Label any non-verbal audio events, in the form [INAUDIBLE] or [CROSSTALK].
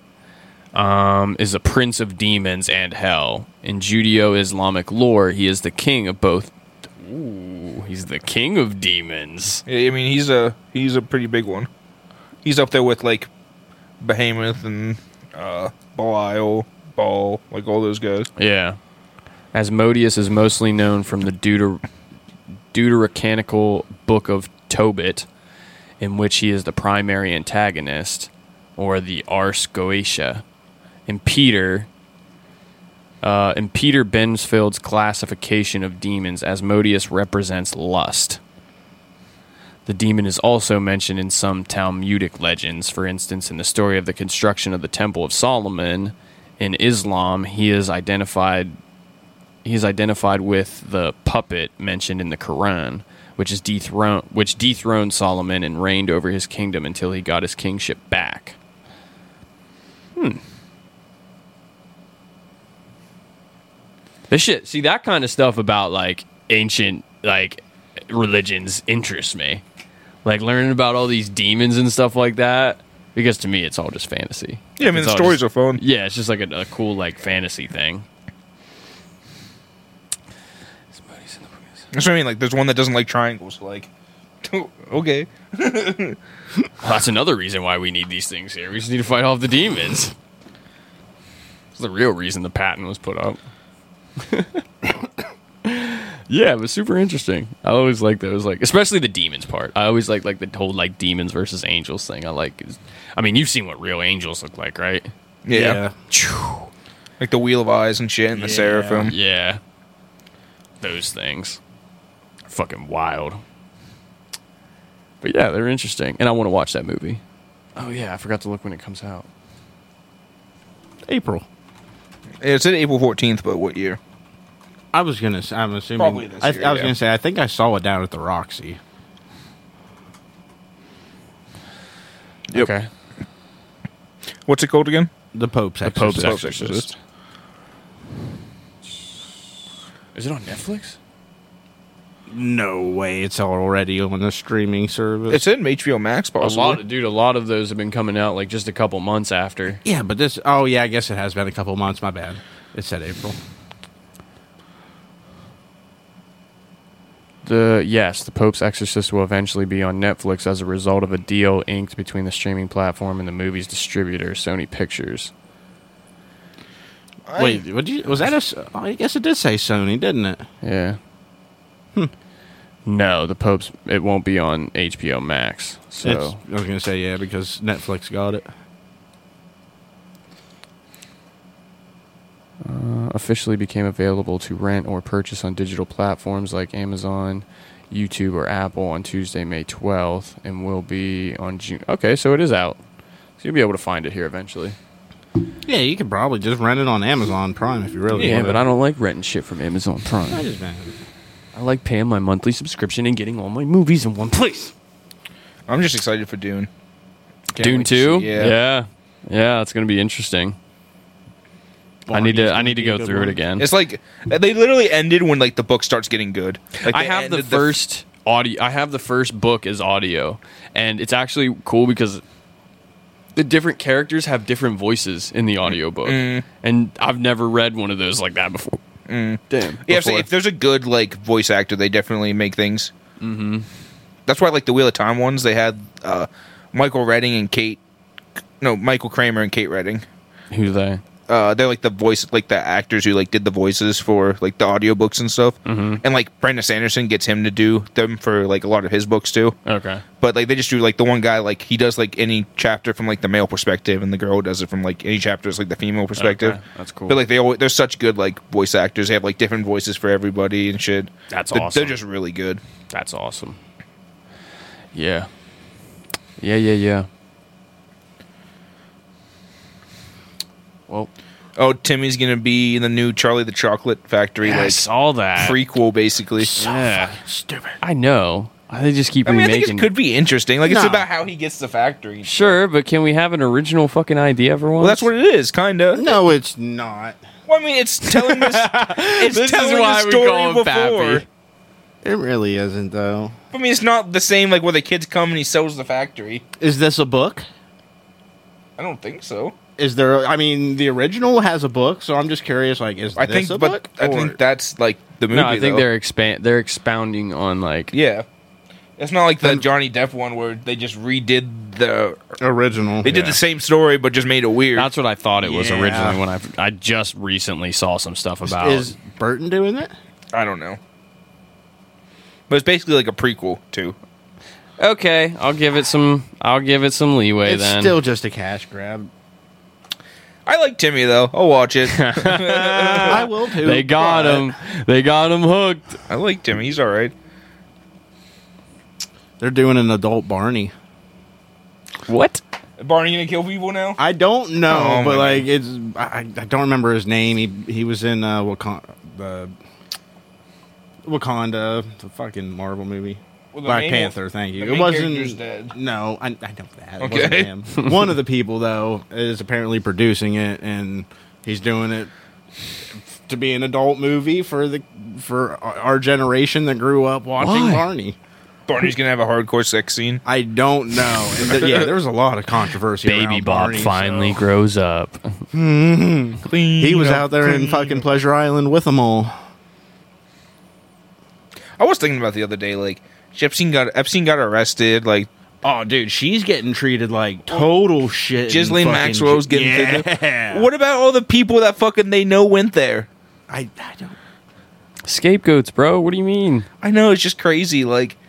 um, is a prince of demons and hell. In Judeo-Islamic lore, he is the king of both. Ooh, he's the king of demons. I mean, he's a he's a pretty big one. He's up there with like Behemoth and uh, Belial, Baal, like all those guys. Yeah. Asmodeus is mostly known from the Deuter- Deuterocanical Book of Tobit, in which he is the primary antagonist, or the Ars Goetia. In Peter, uh, in Peter Bensfield's classification of demons, Asmodeus represents lust. The demon is also mentioned in some Talmudic legends. For instance, in the story of the construction of the Temple of Solomon in Islam, he is identified he is identified with the puppet mentioned in the Quran, which is dethroned which dethroned Solomon and reigned over his kingdom until he got his kingship back. Hmm. This shit, see that kind of stuff about like ancient like religions interests me. Like learning about all these demons and stuff like that because to me it's all just fantasy. Yeah, I mean, It's the all stories just- are fun. Yeah, it's just like a, a cool like fantasy thing. That's what I mean. Like, there's one that doesn't like triangles. Like, [LAUGHS] okay. Well, that's another reason why we need these things here. We just need to fight off the demons. That's the real reason the patent was put up. [LAUGHS] yeah, it was super interesting. I always like those, like especially the demons part. I always like like the whole like demons versus angels thing. I like. is- I mean, you've seen what real angels look like, right? Yeah. Like the Wheel of Eyes and shit, and the Seraphim. Yeah. Those things. Fucking wild. But yeah, they're interesting. And I want to watch that movie. Oh, yeah. I forgot to look when it comes out. April. It's in April 14th, but what year? I was gonna. s- I'm assuming. Probably this I, year, I was yeah. gonna say. I think I saw it down at the Roxy. Okay. What's it called again? The Pope's The Exorcist. Pope's Exorcist. Is it on Netflix? No way. It's already on the streaming service. It's in HBO Max, A possibly. lot, dude. A lot of those have been coming out like just a couple months after. yeah, but this. Oh yeah, I guess it has been a couple months. My bad. It said April. The yes, the Pope's Exorcist will eventually be on Netflix as a result of a deal inked between the streaming platform and the movie's distributor, Sony Pictures. Wait, what you, was that a? s- oh, I guess it did say Sony, didn't it? Yeah. Hmm. No, the Pope's it won't be on HBO Max. So It's- I was gonna say yeah because Netflix got it. uh, officially became available to rent or purchase on digital platforms like Amazon, YouTube, or Apple on Tuesday, May 12th, and will be on June. Okay, so it is out. So you'll be able to find it here eventually. Yeah, you could probably just rent it on Amazon Prime if you really yeah, want. but I don't like renting shit from Amazon I Prime. just man. I like paying my monthly subscription and getting all my movies in one place. I'm just excited for Dune. Can't Dune wait to two, see- yeah. yeah, it's gonna be interesting. I need to I need to go through it again. It's like they literally ended when like the book starts getting good. Like, I they have the ended first audio. I have the first book as audio, and it's actually cool because the different characters have different voices in the audio book, Mm. and I've never read one of those like that before. Mm. Damn. Yeah, if, before. if there's a good like voice actor, they definitely make things. Mm-hmm. That's why like the Wheel of Time ones, they had uh, Michael Redding and Kate. no Michael Kramer and Kate Redding. Who's they? Uh, they're like the voice, like the actors who like did the voices for like the audiobooks and stuff. Mm-hmm. And like Brenda Sanderson gets him to do them for like a lot of his books too. Okay. But like they just do like the one guy like he does like any chapter from like the male perspective, and the girl does it from like any chapters like the female perspective. Okay, that's cool. But like they always, they're such good like voice actors. They have like different voices for everybody and shit. That's They're- awesome. They're just really good. That's awesome. Yeah. Yeah, yeah, yeah. Well, oh, Timmy's gonna be in the new Charlie the Chocolate Factory. Yeah, I like saw that. prequel, basically. yeah. Stupid. I know. I- They just keep I mean, I remaking. think it could be interesting. Like it's No. about how he gets the factory. Sure, but can we have an original fucking idea for once? Well, that's what it is, kind of. No, it's not. Well, I mean, it's [LAUGHS] telling this. It's This is telling why the we story call him before. Pappy. It really isn't though. I mean, it's not the same. Like where the kids come and he sells the factory. Is this a book? I don't think so. Is there? I mean, the original has a book, so I'm just curious. Like, is I this think, a but book? I think that's like the movie. no, I think though. they're expand. They're expounding on like. Yeah, it's not like the Johnny Depp one where they just redid the. original. They did the same story but just made it weird. That's what I thought it was Yeah. originally when I I just recently saw some stuff about. Is Burton doing it? I don't know. But it's basically like a prequel too. okay, I'll give it some. I'll give it some leeway it's then. still just a cash grab. I like Timmy though. I'll [LAUGHS] watch it. [LAUGHS] I will too. they got but him. They got him hooked. I like Timmy. He's all right. They're doing an adult Barney. What? Barney gonna kill people now? I don't know, Oh, but my like it's I, I don't remember his name. He he was in uh, Wakanda, the Wakanda, the fucking Marvel movie. Well, the Black main- Panther, thank you. the it main character's wasn't. dead. No, I, I know that. It Okay. wasn't him. One of the people though is apparently producing it, and he's doing it to be an adult movie for the for our generation that grew up watching Why? Barney. Barney's gonna have a hardcore sex scene. I don't know. And th- yeah, there was a lot of controversy. Baby around Bob Barney, so- finally grows up. Clean He was up, out there in clean fucking Pleasure Island with them all. I was thinking about the other day, like Epstein got Epstein got arrested, like Oh, dude, she's getting treated like total shit. in Ghislaine fucking Maxwell's J- getting yeah. What about all the people that fucking they know went there? I, I don't. Scapegoats, bro. What do you mean? I know it's just crazy, like